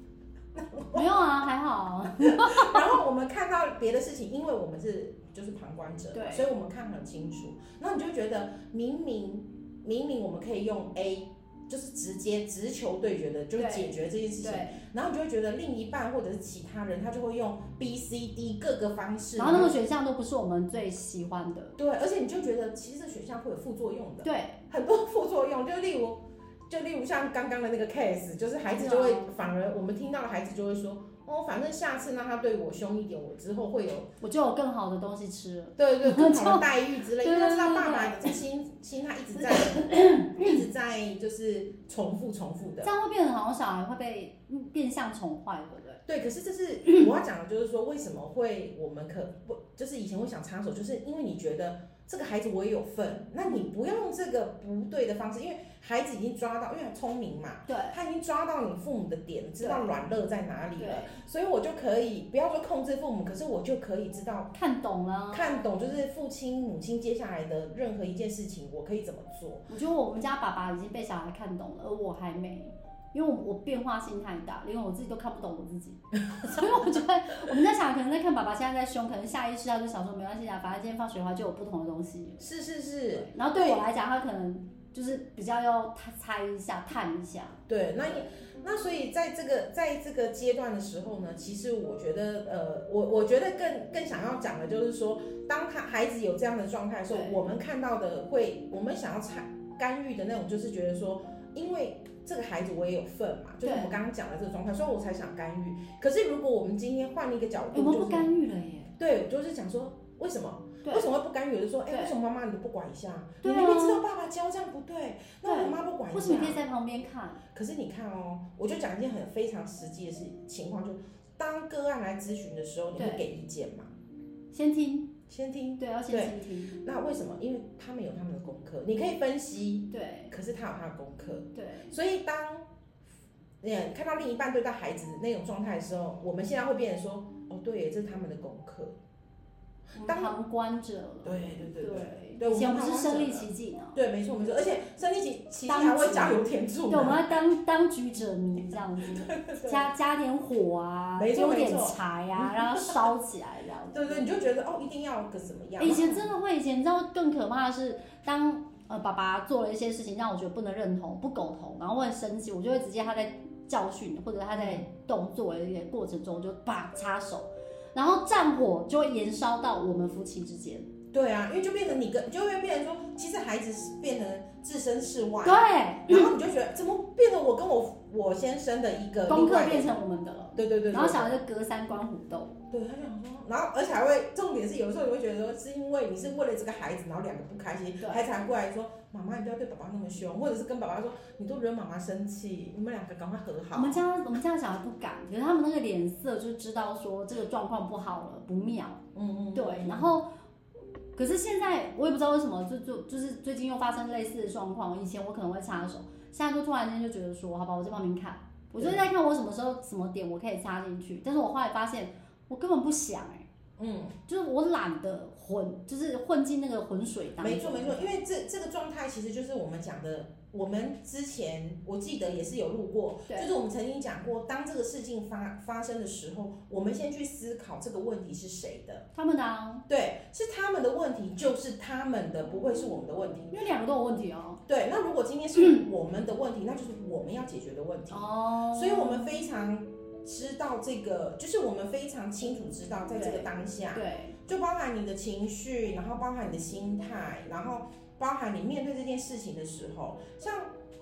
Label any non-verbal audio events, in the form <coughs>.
没有啊，还好。然后我们看到别的事情，因为我们是就是旁观者嘛，对所以我们看很清楚。那你就觉得明明明明我们可以用 A，就是直接直球对决的， <laughs> 就是对解决这件事情。对，然后你就会觉得另一半或者是其他人，他就会用 B、C、D 各个方式。然后那个选项都不是我们最喜欢的。对，而且你就觉得其实这选项会有副作用的，对，很多副作用，就例如就例如像刚刚的那个 case，就是孩子就会、对啊反而我们听到的孩子就会说。哦，反正下次让他对我凶一点，我之后会有我就有更好的东西吃了。对对，更好的待遇之类，对因为他知道对对爸爸对 <coughs> 的这心心他一直在一直再就是重复重复的这。样会变成好像小孩会被嗯变相宠坏，对不对？对，可是 <coughs> 这是我要讲的，就是说为什么会我们可不就是以前会想插手，就是因为你觉得这个孩子我也有份，那你不要用这个不对的方式，因为孩子已经抓到，因为他聪明嘛，对他已经抓到你父母的点，知道软肋在哪里了，对，所以我就可以不要说控制父母，可是我就可以知道看懂了。看懂，就是父亲母亲接下来的任何一件事情，我可以怎么做。我觉得我们家爸爸已经被小孩看懂了，而我还没，因为我我变化性太大，连我自己都看不懂我自己， <laughs> 所以我觉得我们家小孩可能在看爸爸现在在凶，可能下意识他就想说没关系啊，反正今天放学的话就有不同的东西。是是是，然后对我来讲，他可能就是比较要猜猜一下、探一下，对，那也那所以在这个在这个阶段的时候呢，其实我觉得呃，我我觉得更更想要讲的就是说，当他孩子有这样的状态的时候，对我们看到的会，我们想要参干预的那种，就是觉得说，因为。这个孩子我也有份嘛，就是我们对刚刚讲的这个状态，所以我才想干预。可是如果我们今天换了一个角哎度，我们不就是干预了耶。对，就是讲说为什么对为什么会不干预？我就说，哎、对为什么妈妈你都不管一下？对啊你明明知道爸爸教这样不对，那对我妈不管一为下什么你可以在旁边看？可是你看哦，我就讲一件很非常实际的事情况，就是当个案来咨询的时候，你会对给意见嘛？先听，先听。对，要先先听，那为什么？因为他们有他们的功课，你可以分析，对可是他有他的功课，对所以当你看到另一半对待孩子那种状态的时候，我们现在会变成说，哦，对耶，这是他们的功课。我们当旁观者了。对对对对对对我以们前我们旁是观身者临了其境啊。对，没错没错，而且生理期其实当还会局加油添醋对，我呢。们要当当局者迷这样子， <laughs> 对加加点火啊，没错丢点没错柴啊，让它烧起来这样子。对对，你就觉得哦，一定要个怎么样？欸以前真的会，以前你知道更可怕的是，当呃爸爸做了一些事情让我觉得不能认同、不苟同，然后会很生气，我就会直接他在教训或者他嗯在动作的一个过程中就啪插手，然后战火就会延烧到我们夫妻之间。对啊，因为就变成你跟就会变成说，其实孩子是变成置身事外，对， <clears throat> 然后你就觉得怎么变成我跟我我先生的一个功另外课的变成我们的了，对对对，然后对小孩就隔三观虎斗。对他就想说，然后而且还会重点是有时候你会觉得说，是因为你是为了这个孩子，然后两个不开心，对孩子还过来说妈妈你不要对爸爸那么凶，或者是跟爸爸说你都惹妈妈生气，你们两个赶快和我好。们家我们家小孩不敢，可是他们那个脸色就知道说这个状况不好了，不妙。嗯嗯，对，然后可是现在我也不知道为什么，就就就是最近又发生类似的状况。以前我可能会插手，现在就突然间就觉得说，好吧，我在旁边看，我就在看我什么时候什么点我可以插进去。但是我后来发现，我根本不想哎、嗯，就是我懒得混，就是混进那个浑水当中。没错没错，因为这这个状态其实就是我们讲的，我们之前我记得也是有录过，对就是我们曾经讲过，当这个事情发发生的时候，我们先去思考这个问题是谁的，他们的、啊，对，是他们的问题，就是他们的，不会是我们的问题。因为两个都有问题哦。对，那如果今天是我们的问题，那就是我们要解决的问题。嗯哦，所以我们非常知道这个，就是我们非常清楚知道，在这个当下，对就包含你的情绪，然后包含你的心态，然后包含你面对这件事情的时候，像